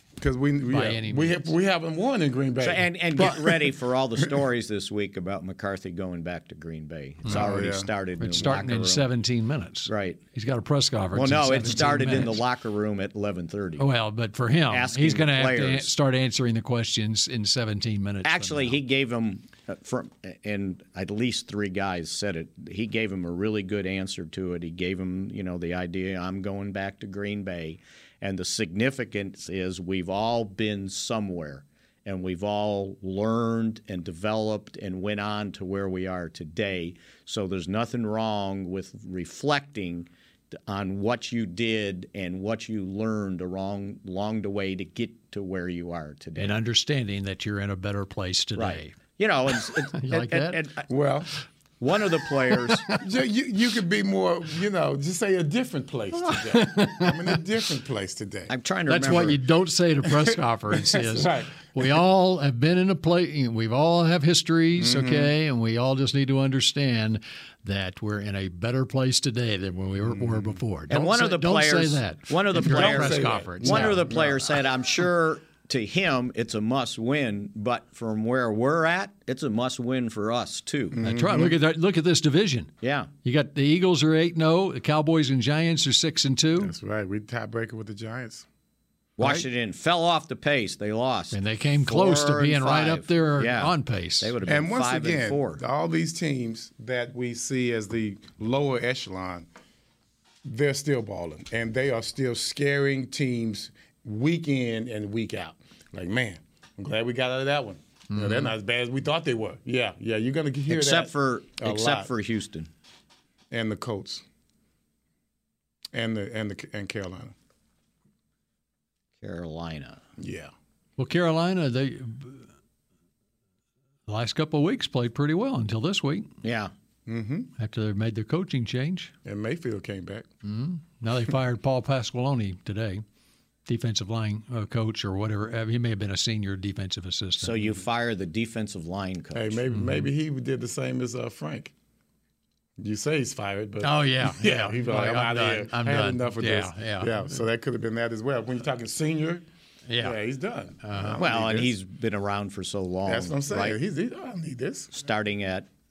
Because we we, By have, any we, have, we haven't won in Green Bay. So, and and get ready for all the stories this week about McCarthy going back to Green Bay. It's Oh, already yeah. started. in the It's starting locker in room. 17 minutes. Right. He's got a press Well, conference. no, in it 17 started in the minutes. Oh, locker room at 11:30. Well, but for him, Asking he's going to the have to an- players. start answering the questions in 17 minutes. from Actually, he gave him uh, from and at least three guys said it. He gave him a really good answer to it. He gave him, you know, the idea I'm going back to Green Bay, and the significance is we've all been somewhere, and we've all learned and developed and went on to where we are today. So there's nothing wrong with reflecting on what you did and what you learned along along the way to get to where you are today. and understanding that you're in a better place today. Right. You know, it's, it's, You like that? well, one of the players. you, you, you could be more, you know, just say a different place today. I'm in a different place today. I'm trying That's what you don't say to press conference is Right. we all have been in a place we've all have histories, Mm-hmm. Mhm. okay, and we all just need to understand that we're in a better place today than when we were, were before. Don't Mm-hmm. and one say, of the don't say players, that. one of the if you're at a players, press conference. one No. of the players said, "I'm sure to him it's a must-win, but from where we're at, it's a must-win for us too." That's right. Mm-hmm. Look at that. Look at this division. Yeah. You got the Eagles are eight and zero. The Cowboys and Giants are six and two. That's right. We tiebreaker with the Giants. Washington fell off the pace; they lost, and they came close to being right up there yeah. on pace. They would have been And once five again, and four. all these teams that we see as the lower echelon, they're still balling, and they are still scaring teams week in and week out. Like, man, I'm glad we got out of that one. You know, they're Mhm. not as bad as we thought they were. Yeah, yeah, you're gonna hear that. Except for- a except lot. for Houston and the Colts, and the and the and Carolina. Carolina. Yeah. Well, Carolina, they the last couple of weeks played pretty well until this week Yeah. Mm-hmm. after they made their coaching change. And Mayfield came back. hmm Now they fired Paul Pasqualoni today, defensive line uh, coach or whatever. Uh, He may have been a senior defensive assistant. So you fire the defensive line coach. Hey, maybe maybe he did the same as uh, Frank. You say he's fired, but Oh, yeah, yeah. He's like, Like, I'm I'm, out done. here. I'm I had done. enough of Yeah, this. yeah. So that could have been that as well. When you're talking senior, Yeah. Uh-huh. he's done. I Uh, don't well, need and this. he's been around for so long. That's what I'm saying. right? He's, he, I don't need this. starting at